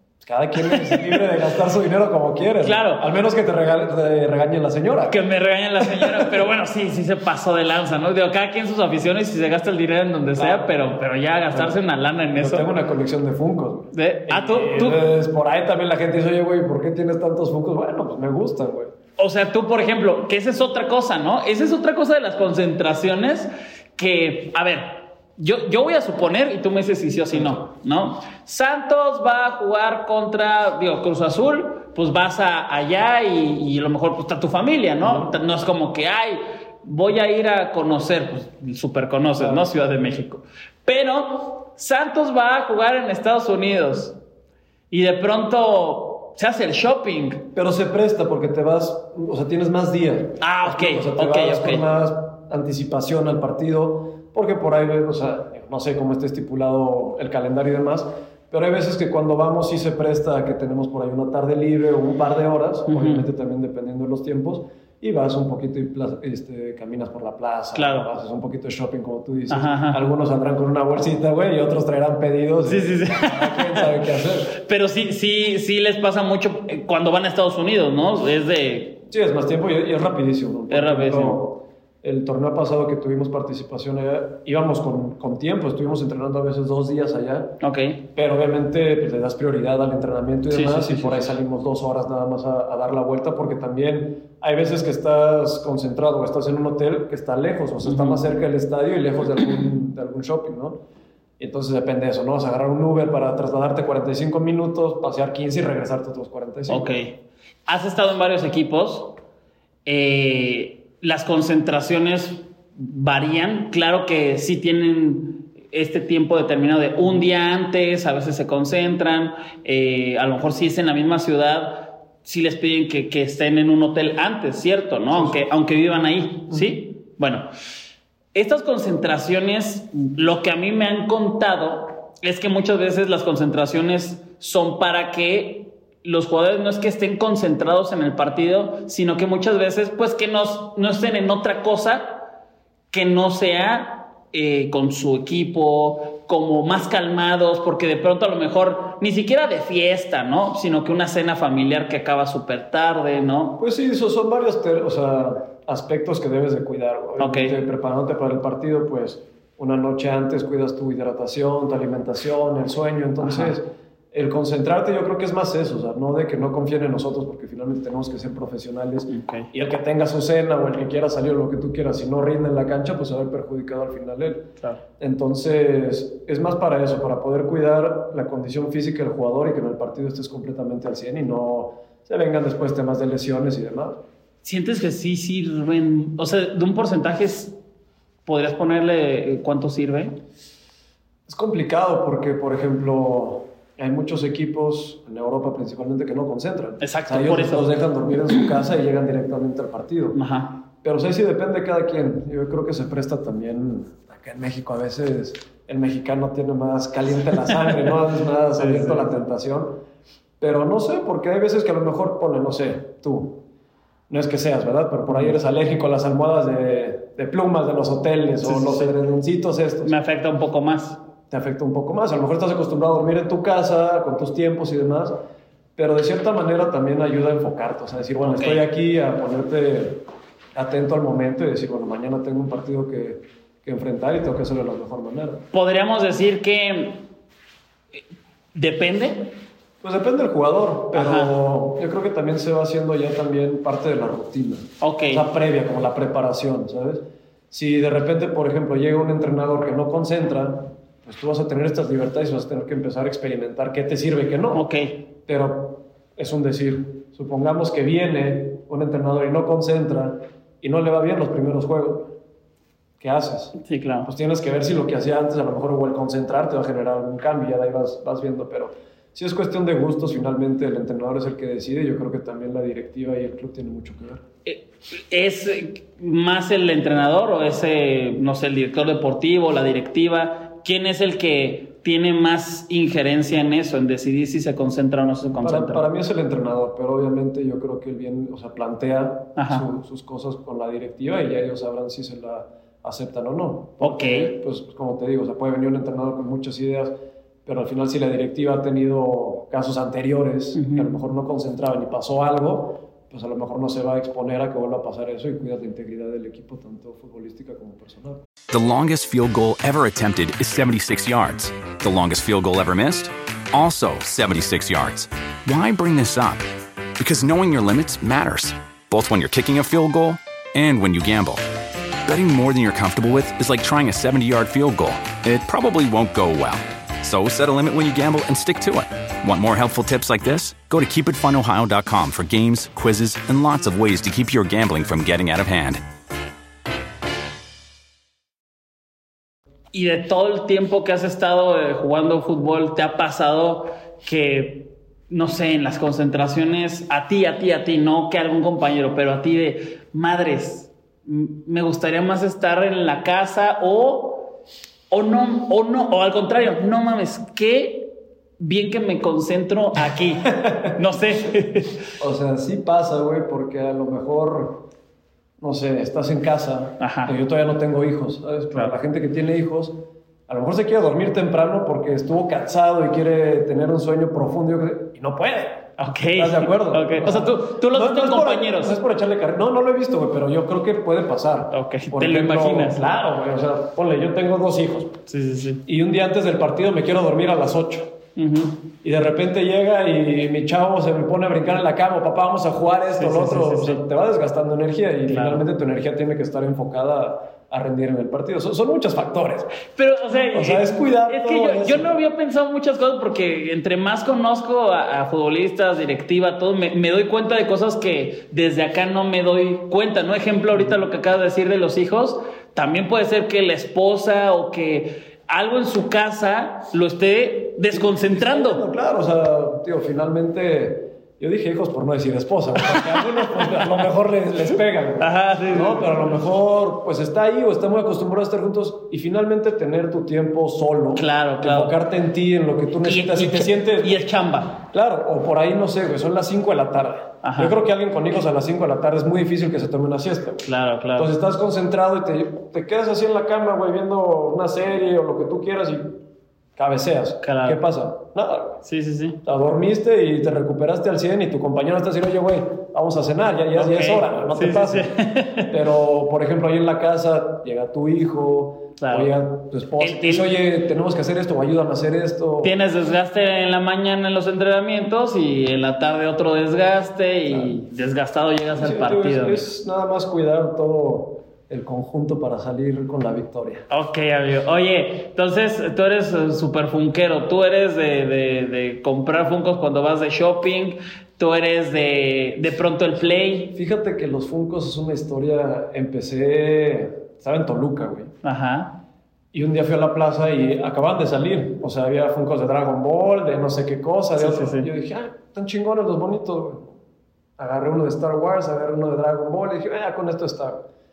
pues, cada quien es libre de gastar su dinero como quiere. Claro. Al menos que te, rega- te regañe la señora. Que me regañen la señora, pero bueno, sí, sí se pasó de lanza, ¿no? Digo, cada quien sus aficiones y se gasta el dinero en donde sea, Claro. pero, pero ya gastarse una lana en Yo eso. tengo una colección de Funkos. güey. De- ah, tú, Y, tú, pues, por ahí también la gente dice, oye, güey, ¿por qué tienes tantos Funkos? Bueno, pues me gustan, güey. o sea, tú, por ejemplo, que esa es otra cosa, ¿no? Esa es otra cosa de las concentraciones que, a ver, yo, yo voy a suponer, y tú me dices si sí o si no, ¿no? Santos va a jugar contra, digo, Cruz Azul, pues vas a, allá y, y a lo mejor pues, está tu familia, ¿no? No es como que, ay, voy a ir a conocer, pues super conoces, ¿no? Ciudad de México. Pero Santos va a jugar en Estados Unidos y de pronto se hace el shopping. Pero se presta porque te vas, o sea, tienes más días. Ah, ok, O sea, te ok, vas ok. con más anticipación al partido, porque por ahí, o sea, no sé cómo está estipulado el calendario y demás, pero hay veces que cuando vamos sí se presta a que tenemos por ahí una tarde libre o un par de horas, Ujú. obviamente también dependiendo de los tiempos, y vas un poquito y pla- este, caminas por la plaza, Claro. haces un poquito de shopping, como tú dices. Ajá, ajá. Algunos saldrán con una bolsita, güey, y otros traerán pedidos. Sí, y sí, sí. ¿Quién sabe qué hacer? Pero sí, sí, sí les pasa mucho eh, cuando van a Estados Unidos, ¿no? Es de. Sí, es más tiempo y y es rapidísimo. Es rapidísimo. El torneo pasado que tuvimos participación allá, íbamos con, con tiempo, estuvimos entrenando a veces dos días allá, Ok. pero obviamente pues, le das prioridad al entrenamiento y Sí, demás, sí, sí, y por sí, ahí salimos dos horas nada más a, a dar la vuelta, porque también hay veces que estás concentrado o estás en un hotel que está lejos, o sea, está Ujú. más cerca del estadio y lejos de algún, de algún shopping, ¿no? Y Entonces depende de eso, ¿no? Vas a agarrar un Uber para trasladarte 45 minutos, pasear 15 y regresarte otros 45. Ok. Has estado en varios equipos. eh, las concentraciones varían. Claro que sí tienen este tiempo determinado de un día antes, a veces se concentran. eh, a lo mejor si es en la misma ciudad, sí les piden que, que estén en un hotel antes, ¿cierto? ¿No? Aunque, aunque vivan ahí, ¿sí? Bueno. Estas concentraciones, lo que a mí me han contado es que muchas veces las concentraciones son para que los jugadores no es que estén concentrados en el partido, sino que muchas veces pues que nos- no estén en otra cosa que no sea eh, con su equipo, como más calmados, porque de pronto a lo mejor ni siquiera de fiesta, ¿no? Sino que una cena familiar que acaba súper tarde, ¿no? Pues sí, eso son varios ter- o sea, aspectos que debes de cuidar. güey. Ok. Obviamente, Preparándote para el partido, pues una noche antes cuidas tu hidratación, tu alimentación, el sueño. Entonces, el concentrarte yo creo que es más eso, o sea, no de que no confíen en nosotros porque finalmente tenemos que ser profesionales Ok. y el que tenga su cena o el que quiera salir o lo que tú quieras, si no rinde en la cancha, pues se va a ver perjudicado al final él. Entonces, es más para eso, para poder cuidar la condición física del jugador y que en el partido estés completamente al 100 y no se vengan después temas de lesiones y demás. ¿Sientes que sí sirven? O sea, de un porcentaje es- podrías ponerle eh, cuánto sirve. Es complicado porque, por ejemplo, hay muchos equipos en Europa principalmente que no concentran. Exacto, O sea, ellos por eso. Los dejan dormir en su casa y llegan directamente al partido. Ajá. Pero o sea, sí depende de cada quien. Yo creo que se presta también acá en México. A veces el mexicano tiene más caliente la sangre, ¿no? Es más abierto a la tentación. Pero no sé, porque hay veces que a lo mejor pone, no sé, tú. No es que seas, ¿verdad? Pero por ahí eres alérgico a las almohadas de, de plumas de los hoteles Sí, o sí, los sí. edredoncitos estos Me afecta un poco más. te afecta un poco más. A lo mejor estás acostumbrado a dormir en tu casa, con tus tiempos y demás, pero de cierta manera también ayuda a enfocarte, o sea, decir, bueno, Ok. estoy aquí, a ponerte atento al momento y decir, bueno, mañana tengo un partido que, que enfrentar y tengo que hacerlo de la mejor manera. Podríamos decir que eh, depende. Pues depende del jugador, pero Ajá. yo creo que también se va haciendo ya también parte de la rutina. Ok. O sea, previa, como la preparación, ¿sabes? Si de repente, por ejemplo, llega un entrenador que no concentra, pues tú vas a tener estas libertades y vas a tener que empezar a experimentar qué te sirve y qué no. Ok. pero es un decir. Supongamos que viene un entrenador y no concentra y no le va bien los primeros juegos. ¿Qué haces? Sí, claro. Pues tienes que ver si lo que hacía antes, a lo mejor, o el concentrar te va a generar algún cambio, ya de ahí vas, vas viendo, pero si es cuestión de gustos, finalmente el entrenador es el que decide, yo creo que también la directiva y el club tienen mucho que ver. Eh, ¿Es eh, más el entrenador o es, eh, no sé, el director deportivo, la directiva? ¿Quién es el que tiene más injerencia en eso, en decidir si se concentra o no se Para, concentra? para mí es el entrenador, pero obviamente yo creo que él bien, o sea, plantea Ajá. su- sus cosas con la directiva y ya ellos sabrán si se la aceptan o no. Ok. Pues, pues, como te digo, o sea, puede venir un entrenador con muchas ideas, pero al final si la directiva ha tenido casos anteriores Ujú. que a lo mejor no concentraban y pasó algo, pues a lo mejor no se va a exponer a que vuelva a pasar eso y cuidas la integridad del equipo, tanto futbolística como personal. The longest field goal ever attempted is 76 yards. The longest field goal ever missed? Also 76 yards. Why bring this up? Because knowing your limits matters, both when you're kicking a field goal and when you gamble. Betting more than you're comfortable with is like trying a 70 yard field goal. It probably won't go well. So set a limit when you gamble and stick to it. Want more helpful tips like this? Go to keepitfunohio.com for games, quizzes, and lots of ways to keep your gambling from getting out of hand. Y de todo el tiempo que has estado eh, jugando fútbol, ¿te ha pasado que, no sé, en las concentraciones, a ti, a ti, a ti, no que a algún compañero, pero a ti de, madres, m- me gustaría más estar en la casa o, o no, o no, o al contrario, no mames, qué bien que me concentro aquí. No sé. O sea, sí pasa, güey, porque a lo mejor, no sé, estás en casa. Ajá. que Yo todavía no tengo hijos, ¿sabes? Pero Claro. la gente que tiene hijos, a lo mejor se quiere dormir temprano porque estuvo cansado y quiere tener un sueño profundo yo qué sé, y no puede. Ok. ¿Estás de acuerdo? Ok. O sea, tú, tú los dos es por- compañeros. no es por echarle carrera. No, no lo he visto, güey, pero yo creo que puede pasar. Ok, Por te lo imaginas. Claro, güey. O sea, ponle, yo tengo dos hijos. Sí, sí, sí. Y un día antes del partido me quiero dormir a las 8. Ujú. Y de repente llega y mi chavo se me pone a brincar en la cama, papá, vamos a jugar esto, Sí, lo sí, otro. sí, sí, sí. O sea, te va desgastando energía y Claro. finalmente tu energía tiene que estar enfocada a rendir en el partido. Son, son muchos factores. Pero, o sea, O sea, eh, es cuidar Es que todo yo, eso. yo no había pensado muchas cosas porque entre más conozco a, a futbolistas, directiva, todo, me, me doy cuenta de cosas que desde acá no me doy cuenta, ¿no? Ejemplo, ahorita lo que acabas de decir de los hijos, también puede ser que la esposa o que algo en su casa lo esté No, desconcentrando. claro, o sea, tío, finalmente yo dije hijos por no decir esposa, porque a algunos pues, a lo mejor les, les pegan. güey. Ajá, sí, sí. No, pero a lo mejor pues está ahí o está muy acostumbrado a estar juntos y finalmente tener tu tiempo solo. Claro, claro. Enfocarte en ti, en lo que tú necesitas y, te cha- sientes. y es chamba. Claro, o por ahí no sé, güey, son las 5 de la tarde. Ajá. Yo creo que alguien con hijos a las 5 de la tarde es muy difícil que se tome una siesta. güey. Claro, claro. Entonces estás concentrado y te, te quedas así en la cama, güey, viendo una serie o lo que tú quieras y cabeceas. Claro. ¿Qué pasa? Nada. güey. Sí, sí, sí. O sea, dormiste y te recuperaste al 100 y tu compañero está diciendo, oye, güey, vamos a cenar, ya, ya, ya es Ok. hora, no Sí, te sí, pases. sí. Pero, por ejemplo, ahí en la casa llega tu hijo, Claro. o llega tu esposa, El- y dice, oye, tenemos que hacer esto, o ayúdame a hacer esto. Tienes desgaste en la mañana en los entrenamientos y en la tarde otro desgaste y desgastado llegas Sí, al digo, es- partido. güey. es nada más cuidar todo el conjunto para salir con la victoria. Ok, amigo. Oye, entonces tú eres eh, super funquero. Tú eres de, de- de comprar funcos cuando vas de shopping. Tú eres de de pronto el play. Fíjate que los Funcos es una historia. Empecé, estaba en Toluca, güey. Ajá. Y un día fui a la plaza y acababan de salir. O sea, había Funcos de Dragon Ball, de no sé qué cosa. de Sí, otro. sí, sí. Yo dije, ah, están chingones los bonitos, güey. Agarré uno de Star Wars, agarré uno de Dragon Ball y dije, ah, con esto está. güey".